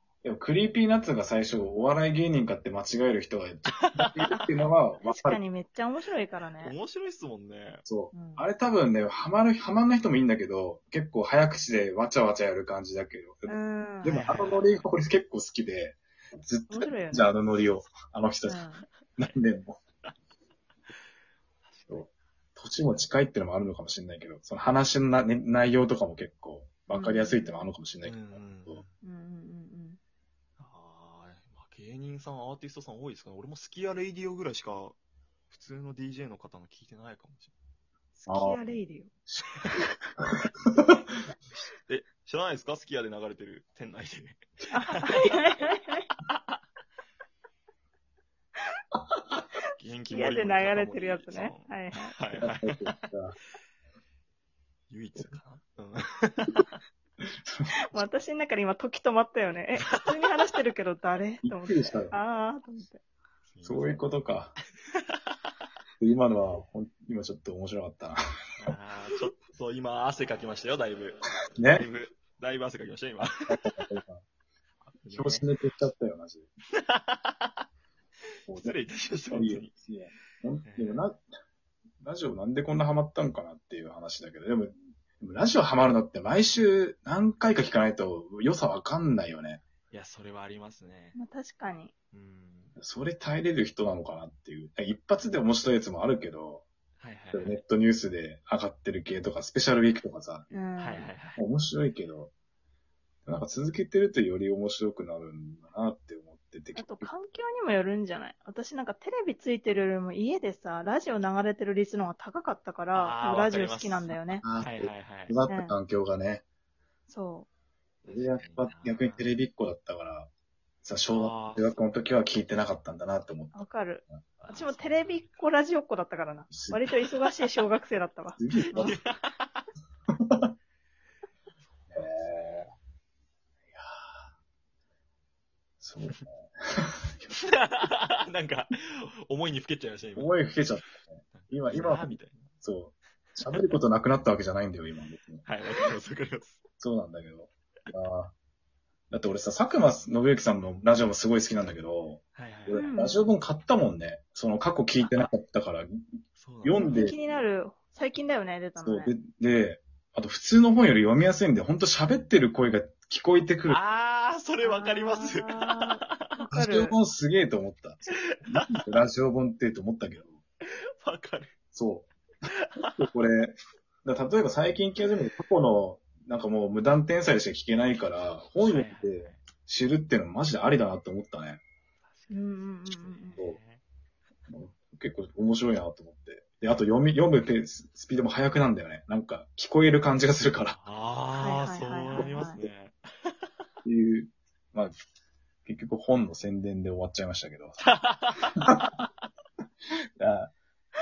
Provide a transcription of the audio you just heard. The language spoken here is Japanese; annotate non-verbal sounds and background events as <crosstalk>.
でもクリーピーナッツが最初、お笑い芸人かって間違える人がいるっていうのが分か確かる。にめっちゃ面白いからね。面白いっすもんね。そう。うん、あれ多分ね、ハマる、ハマんない人もいいんだけど、結構早口でわちゃわちゃやる感じだけど。うん。でもはい、あのノリが俺結構好きで、ずっ面白いよねと、じゃああのノリを、あの人うんたち、何年も。土地も近いってのもあるのかもしれないけど、その話のな、ね、内容とかも結構分かりやすいってのもあるのかもしれうなんいけうど、んうん。うんうんうんあーまあ、芸人さん、アーティストさん多いですかね。俺もスキヤレイディオぐらいしか、普通の DJ の方の聞いてないかもしうん。好きやレイディ <laughs> れない。え、知らないですかスキヤで流れてる、店 <laughs> 内で。オ。元気好きやで流れてるやつ森ね森。はいはい。さんはいはい。う唯一かな。うん。もう私の中で今時止まったよね。え、普通に話してるけど誰ん、とび思っっくて。りしたよ。あーと思って。 <laughs> <laughs> そういうことか。今のはほん、今ちょっと面白かったあーちょっと今、汗かきましたよ、だいぶ。な。だいねぶ、だいぶ汗かきましたよ、今。表紙で出ちゃったよ、マジで。失礼いたしました、い本い当よに。いいよほんでもな、ラジオなんでこんなハマったんかなっていう話だけど、でも、でもラジオハマるのって毎週何回か聞かないと良さわかんないよね。いや、それはありますね。まあ確かに。うん。それ耐えれる人なのかなっていう。一発で面白いやつもあるけど、はいはいはい。ネットニュースで上がってる系とか、スペシャルウィークとかさ、うん。はいはいはい。面白いけど、なんか続けてるとより面白くなるんだなって思っ出てあきてと、環境にもよるんじゃない私なんかテレビついてるよりも家でさ、ラジオ流れてる率の方が高かったから、あーラジオ好きなんだよね。ああ、はいはいはい。育った環境がね、そでやっぱ逆にテレビっ子だったから、さ、小学あー中学校の時は聞いてなかったんだなって思ってう。。わかる。あ私もテレビっ子、ラジオっ子だったからなす。割と忙しい小学生だったわ。すげえうんえーいやーそうね。なんか、思いにふけちゃいました、今。思い吹けちゃったね。今、あー今、みたいそう。喋ることなくなったわけじゃないんだよ、今。別にな。はい、わかります、わかります。そうなんだけど。あーだって俺さ、佐久間信之さんのラジオもすごい好きなんだけど、はいはい。俺うんラジオ本買ったもんね。その過去聞いてなかったから。そう読んで気になる。最近だよね、出たそのうね。で、で、あと普通の本より読みやすいんで、ほんと喋ってる声が聞こえてくる。あー、それわかります。あーわラかジオる。本すげえと思 <laughs> った。なんでラジオ本ってと思ったけど。わかる。そう。これ、だから例えば最近聞き始めて過去の、なんかもう無断転載でしか聞けないから、本読んで知るっていうのマジでありだなって思ったね。うんうんうんそう結構面白いなと思って。で、あと読み、読むペース、スピードも速くなんだよね。なんか聞こえる感じがするから。っあー、はいそうはいはいはいなりますね。ていう、まあ、結局本の宣伝で終わっちゃいました <laughs> けど。あ